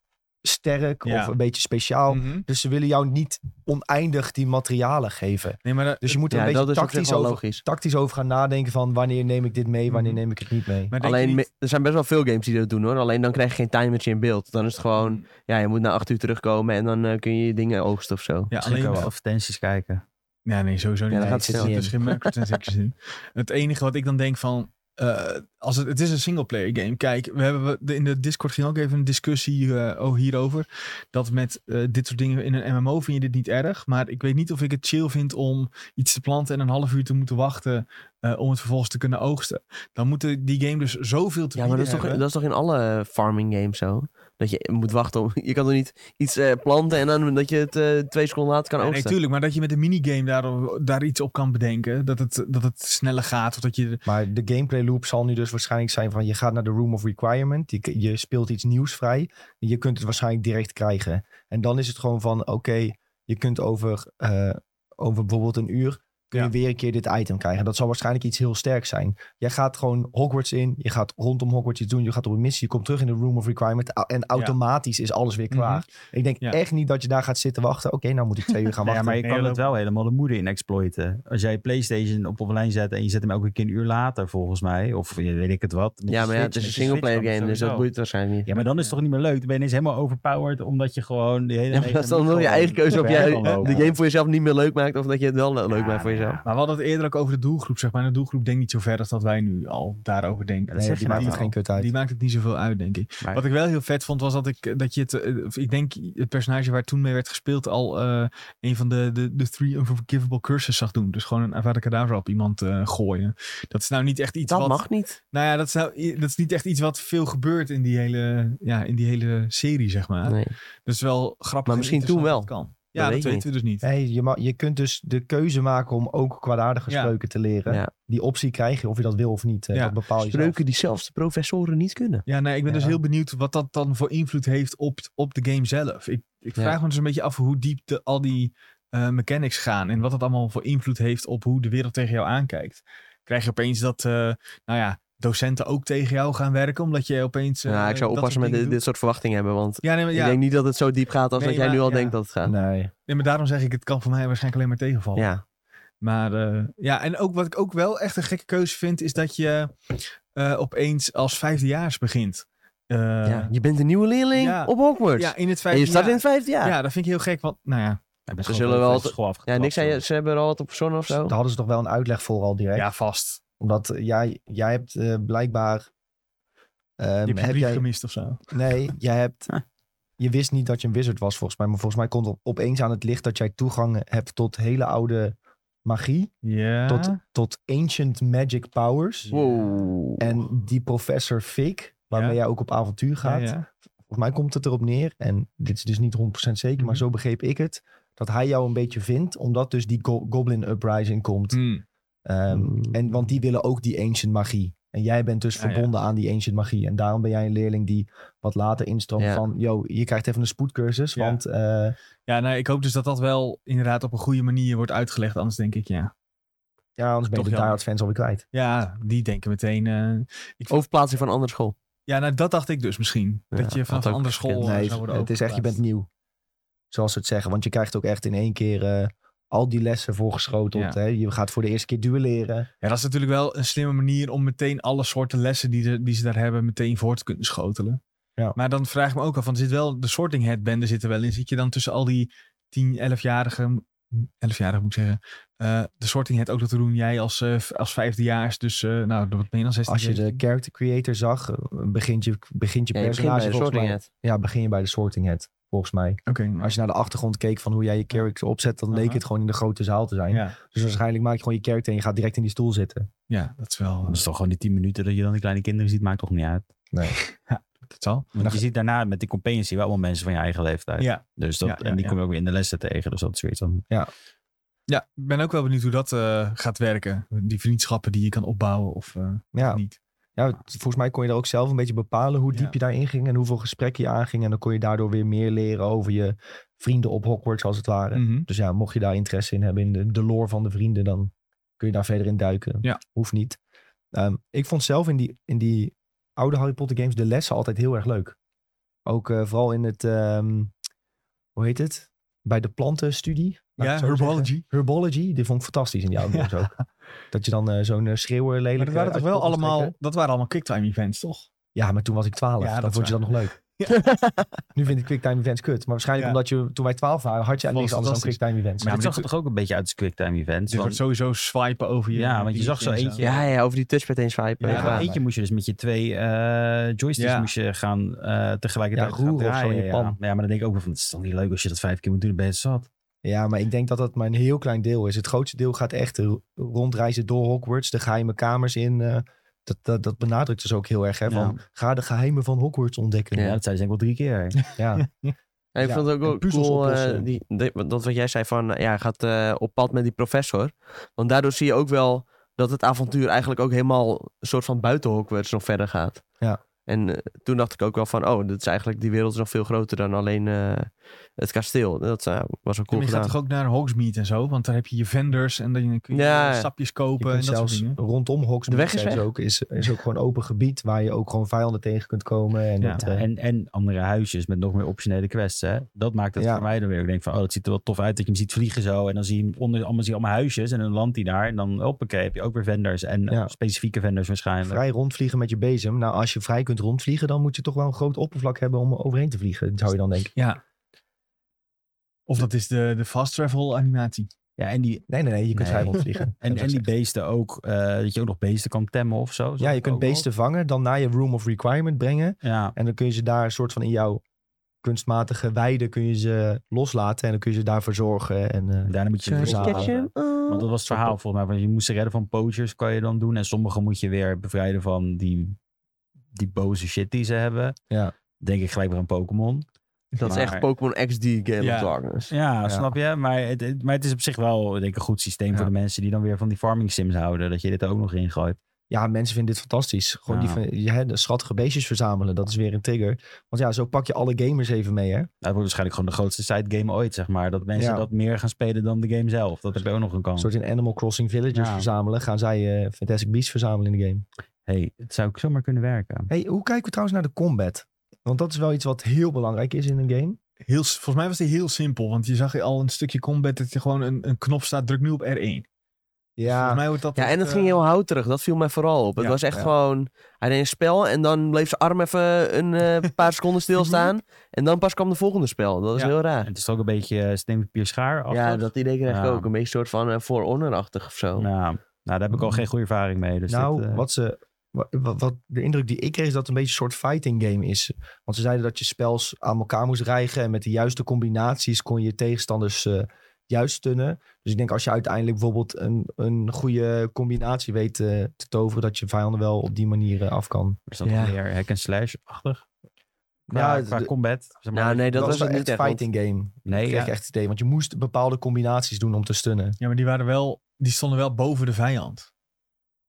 sterk Ja. of een beetje speciaal. Mhm. Dus ze willen jou niet oneindig die materialen geven. nee, maar daar- Dus je moet er ja, een dat beetje is op zich tactisch wel over, logisch. tactisch over gaan nadenken van wanneer neem ik dit mee, wanneer Mhm. neem ik het niet mee. maar denk je Alleen, niet- me- er zijn best wel veel games die dat doen hoor. Alleen dan krijg je geen timertje in beeld. Dan is het gewoon, ja, je moet na acht uur terugkomen en dan eh, kun je je dingen oogsten of zo. ja, Alleen alleen, wel advertenties kijken. Ja, nee, sowieso niet. Ja, daar Nee, gaat het er snel zitten dus geen microtransactions in. Het enige wat ik dan denk van... eh, als het, het is een singleplayer game. Kijk, we hebben we- de- in de Discord ging ook even een discussie eh, oh, hierover. Dat met eh, dit soort dingen in een MMO vind je dit niet erg. Maar ik weet niet of ik het chill vind om iets te planten en een half uur te moeten wachten eh, om het vervolgens te kunnen oogsten. Dan moeten die game dus zoveel te Ja, maar dat is, toch, hebben. dat is toch in alle farming games zo? Dat je moet wachten om... Je kan toch niet iets eh, planten en dan dat je het eh, twee seconden later kan Ja, nee, oogsten? tuurlijk, maar dat je met een minigame daar, daar iets op kan bedenken. Dat het, dat het sneller gaat. Of dat je Maar de gameplay loop zal nu dus waarschijnlijk zijn van je gaat naar de Room of Requirement. Je, je speelt iets nieuws vrij. En je kunt het waarschijnlijk direct krijgen. En dan is het gewoon van oké, je kunt over, eh, over bijvoorbeeld een uur kun Ja. je weer een keer dit item krijgen. Dat zal waarschijnlijk iets heel sterk zijn. Jij gaat gewoon Hogwarts in. Je gaat rondom Hogwarts iets doen. Je gaat op een missie. Je komt terug in de Room of Requirement. au- En automatisch is alles weer klaar. Ik denk Ja. echt niet dat je daar gaat zitten wachten. Oké, nou moet ik twee uur gaan Ja, wachten. maar je nee, kan dat- het wel helemaal de moeder in exploiten. Als jij je PlayStation op online zet en je zet hem elke keer een uur later, volgens mij. Of eh, weet ik het wat. Met Ja, de maar ja, het is een Switch, met de Switch singleplayer kan het game, dus dat sowieso. boeit waarschijnlijk niet. Ja, maar dan is het toch niet meer leuk? Dan ben je ineens helemaal overpowered omdat je gewoon... De hele Ja, maar dat is dan wel je eigen keuze of jij jij de game voor jezelf niet meer leuk maakt of dat je het wel leuk maakt voor jezelf. Maar we hadden het eerder ook over de doelgroep, zeg maar. En de doelgroep denkt niet zo ver als dat wij nu al daarover denken. dat zeg je die nou maakt het wel. geen kut uit. Die maakt het niet zoveel uit, denk ik. Maar- Wat ik wel heel vet vond, was dat ik, dat je het, eh, of ik denk het personage waar toen mee werd gespeeld, al eh, een van de, de, de Three Unforgivable Curses zag doen. Dus gewoon een Avada Kedavra op iemand eh, gooien. Dat is nou niet echt iets Dat wat... mag niet. Nou ja, dat is, nou, dat is niet echt iets wat veel gebeurt in die hele, ja, in die hele serie, zeg maar. Nee. Dat is wel grappig. Maar en misschien toen interessant wel. dat het Kan. Ja, dat, weet je weten we dus niet. Nee, je, ma- je kunt dus de keuze maken om ook kwaadaardige Ja. spreuken te leren. Ja. Die optie krijg je, of je dat wil of niet. eh, Ja. Dat Oh, bepaal je zelf. Spreuken die zelfs de professoren niet kunnen. Ja, nee, ik ben Ja. dus heel benieuwd wat dat dan voor invloed heeft op, t- op de game zelf. Ik, ik Ja. vraag me dus een beetje af hoe diep de, al die eh, mechanics gaan. En wat dat allemaal voor invloed heeft op hoe de wereld tegen jou aankijkt. Krijg je opeens dat, eh, nou ja, docenten ook tegen jou gaan werken. Omdat je opeens... eh, ja, ik zou dat oppassen met soort dit, dingen dit soort verwachtingen hebben. Want doet. Ja, nee, maar, ja, ik denk niet dat het zo diep gaat als Nee, dat jij maar- nu al ja. denkt dat het gaat. Nee. nee, maar daarom zeg ik, het kan voor mij waarschijnlijk alleen maar tegenvallen. Ja. Maar eh, ja, en ook wat ik ook wel echt een gekke keuze vind, is dat je eh, opeens als vijfdejaars begint. Eh, ja. Je bent een nieuwe leerling Ja. op Hogwarts. ja, in het en vijfde je staat jaar. in het vijfde jaar. Ja, Ja, dat vind ik heel gek, want nou ja, Hij bent Ze gewoon zullen van de wel school afgetrapt, niks zei je, joh. ze hebben er al wat op verzonnen of zo. Daar hadden ze toch wel een uitleg voor al direct. ja vast. Omdat eh, jij, jij hebt eh, blijkbaar... ehm, Je hebt je heb brief jij- gemist of zo. Nee, jij hebt... Je wist niet dat je een wizard was volgens mij. Maar volgens mij komt op, opeens aan het licht dat jij toegang hebt tot hele oude magie. Ja. Tot, tot ancient magic powers. Wow. En die professor Fik, waarmee Ja. jij ook op avontuur gaat. Ja, ja. Volgens mij komt het erop neer, en dit is dus niet 100% zeker, maar Mhm. zo begreep ik het, dat hij jou een beetje vindt, omdat dus die go- Goblin Uprising komt. Hmm. Ehm, Mm. en, want die willen ook die ancient magie. En jij bent dus Ah, Ja, ja. verbonden aan die ancient magie. En daarom ben jij een leerling die wat later instroomt Ja. van, yo, je krijgt even een spoedcursus, Ja. want eh, Ja, nou, ik hoop dus dat dat wel inderdaad op een goede manier wordt uitgelegd. Anders denk ik, ja. ja, anders ben Toch je de Die jammer. Oh, Hard fans alweer kwijt. Ja, die denken meteen... eh, Overplaatsing van een andere school. ja, nou, dat dacht ik dus misschien. Ja, dat je had vanaf een ook andere school gekund. eh, nee, zou worden het is echt, je bent overgeplaatst. nieuw. Zoals ze het zeggen, want je krijgt ook echt in één keer eh, al die lessen voorgeschoteld. Ja. Hè? Je gaat voor de eerste keer duelleren. Ja, dat is natuurlijk wel een slimme manier om meteen alle soorten lessen die, de- die ze daar hebben, meteen voor te kunnen schotelen. Ja. Maar dan vraag ik me ook af, want er zit wel, de sorting head bende zit er wel in. Zit je dan tussen al die 10, 11-jarigen, 11-jarigen moet ik zeggen, eh, de sorting head ook dat te doen, jij als, eh, v- als vijfdejaars, dus eh, nou, wat ben je dan, 16? Als je de 17? character creator zag, eh, begint je, begint je Ja, je begint bij personage de volgens sorting mij- net. Ja, begin je bij de sorting head, volgens mij. Oké, Als je naar de achtergrond keek van hoe jij je character opzet, dan leek Aha. het gewoon in de grote zaal te zijn. ja. Dus waarschijnlijk maak je gewoon je character en je gaat direct in die stoel zitten. ja, dat is wel, Dat is toch gewoon die 10 minuten dat je dan die kleine kinderen ziet, maakt toch niet uit. dat zal. Want je ziet daarna met die companions zie je wel allemaal mensen van je eigen leeftijd. Nou, Ja. Dus dat, Ja, ja, en die ja. kom je ook weer in de lessen tegen. Dus dat is weer iets van... Ja, ik ben ook wel benieuwd hoe dat eh, gaat werken. Die vriendschappen die je kan opbouwen of eh, Ja, niet. ja het- volgens mij kon je er ook zelf een beetje bepalen hoe Ja. diep je daarin ging en hoeveel gesprekken je aanging. En dan kon je daardoor weer meer leren over je vrienden op Hogwarts, als het ware. Mhm. Dus ja, mocht je daar interesse in hebben in de, de lore van de vrienden, dan kun je daar verder in duiken. Ja. Hoeft niet. Ehm, ik vond zelf in die, in die oude Harry Potter games de lessen altijd heel erg leuk. Ook eh, vooral in het, ehm, hoe heet het? Bij de plantenstudie. laat ik Ja, het zo zeggen. herbology. Herbology, die vond ik fantastisch in die oude games ook. Dat je dan eh, zo'n eh, schreeuwer lelijk... Maar dat waren eh, toch uit de wel pot kon allemaal, trekken. dat waren allemaal quicktime events, toch? Ja, maar toen was ik 12. Ja, dan dat is vond je dat nog leuk. Nu vind ik quicktime events kut. Maar waarschijnlijk Ja. omdat je, toen wij 12 waren, had je Vond niks het anders dan fantastisch. quicktime events. Maar dit maar dit- zag er toch ook een beetje uit als quicktime events. Dus je want- wordt sowieso swipen over je. Ja, want je zag zo en eentje- Ja, ja, over die touchpad heen swipen. Ja, Ja, Ja, maar- eentje moest je dus met je twee eh, joysticks Ja. moest je gaan eh, tegelijkertijd Ja, gaan roeren of zo in draaien, je ja. pan. Ja, maar dan denk ik ook wel van, het is toch niet leuk als je dat vijf keer moet doen, dan ben je zat. Ja, maar ik denk dat dat maar een heel klein deel is. Het grootste deel gaat echt ro- rondreizen door Hogwarts. De geheime kamers in. eh, dat, dat, dat benadrukt dus ook heel erg. Hè, Ja. van, ga de geheimen van Hogwarts ontdekken. Ja, Ja. dat zei ze denk ik wel drie keer. Ja, ik Ja, vond het ook en wel puzzels cool, eh, oplossen. die, die- dat wat jij zei van, eh, ja, hij gaat eh, op pad met die professor. Want daardoor zie je ook wel dat het avontuur eigenlijk ook helemaal een soort van buiten Hogwarts nog verder gaat. Ja. En eh, toen dacht ik ook wel van, oh, dit is eigenlijk, die wereld is nog veel groter dan alleen eh, het kasteel. Dat eh, was ook cool je gaat gedaan. toch ook naar Hogsmeade en zo? Want daar heb je je vendors en dan kun je Ja, ja. sapjes Je kopen en kunt eh, dat soort zelfs dingen. rondom Hogsmeade weg is zijn ze weg. ook, is, is ook gewoon open gebied waar je ook gewoon vijanden tegen kunt komen. En Ja, dat, eh, en, en andere huisjes met nog meer optionele quests. Hè. Dat maakt het Ja. voor mij dan weer. Ik denk van, oh, dat ziet er wel tof uit dat je hem ziet vliegen zo. En dan zie je hem onder, allemaal, zie je allemaal huisjes en dan landt hij daar. En dan, hoppakee, heb je ook weer vendors. En Ja. eh, specifieke vendors waarschijnlijk. vrij rondvliegen met je bezem. Nou, als je vrij kunt rondvliegen, dan moet je toch wel een groot oppervlak hebben om overheen te vliegen. Zou je dan denken. Ja. Of dat is de, de fast travel animatie. Ja, en die, Nee, nee, nee. Je kunt Nee. vrij rondvliegen. en, Hebben ze en die gezegd. beesten ook, eh, dat je ook nog beesten kan temmen of zo. Ja, je kunt Ook wel. beesten vangen, dan naar je room of requirement brengen. Ja, En dan kun je ze daar een soort van in jouw kunstmatige weide kun je ze loslaten. En dan kun je ze daarvoor zorgen. En, eh, en daarna moet je Sorry, het Verzamelen. Catch verzamelen. 'em all. Want dat was het verhaal volgens mij. Want je moest ze redden van poachers, kan je dan doen. En sommige moet je weer bevrijden van die, die boze shit die ze hebben. Ja. Denk ik gelijk weer aan Pokémon. Dat is echt Maar- Pokémon XD Game Ja. of Darkness. Ja, Ja. snap je? Maar het, het- maar het is op zich wel denk ik, een goed systeem Ja. voor de mensen die dan weer van die farming sims houden. Dat je dit er ook nog in gooit. ja, mensen vinden dit fantastisch. Gewoon Ja. die van- ja, de schattige beestjes verzamelen. Dat is weer een trigger. Want ja, zo pak je alle gamers even mee, hè? Dat wordt waarschijnlijk gewoon de grootste side game ooit, zeg maar. Dat mensen Ja. dat meer gaan spelen dan de game zelf. Dat heb je ook nog een Een kans. soort in Animal Crossing Villagers Ja. verzamelen. Gaan zij eh Fantastic Beasts verzamelen in de game. hey, het zou ook zomaar kunnen werken. Hey, hoe kijken we trouwens naar de combat? Want dat is wel iets wat heel belangrijk is in een game. Heel, s- volgens mij was die heel simpel. Want je zag al een stukje combat dat je gewoon een, een knop staat. Druk nu op R1. Ja, Volgens mij wordt dat Ja, en dat eh, ging heel houterig. Dat viel mij vooral op. Het Ja, was echt ja. gewoon... Hij deed een spel en dan bleef zijn arm even een eh, paar seconden stilstaan. En dan pas kwam de volgende spel. Dat was Ja. heel En raar. het is ook een beetje eh, steenpapier schaar af. Ja, dat idee kreeg ik Ja. ook. Een beetje een soort van eh, For Honor-achtig of zo. Nou, nou, daar heb ik al geen goede ervaring mee. Dus nou, dit, eh, wat ze. wa- wa- Wat, de indruk die ik kreeg is dat het een beetje een soort fighting game is. Want ze zeiden dat je spels aan elkaar moest rijgen. En met de juiste combinaties kon je tegenstanders eh, juist stunnen. Dus ik denk als je uiteindelijk bijvoorbeeld een, een goede combinatie weet eh, te toveren. Dat je vijanden wel op die manier eh, af kan. is dat ja. meer hack and slash-achtig? Ja, Ja, qua de- combat. zeg maar. Nou, nee, dat, was wel het niet echt echt. want- fighting game. nee, Ik kreeg ja. echt het idee. Want je moest bepaalde combinaties doen om te stunnen. Ja, maar die, waren wel, die stonden wel boven de vijand.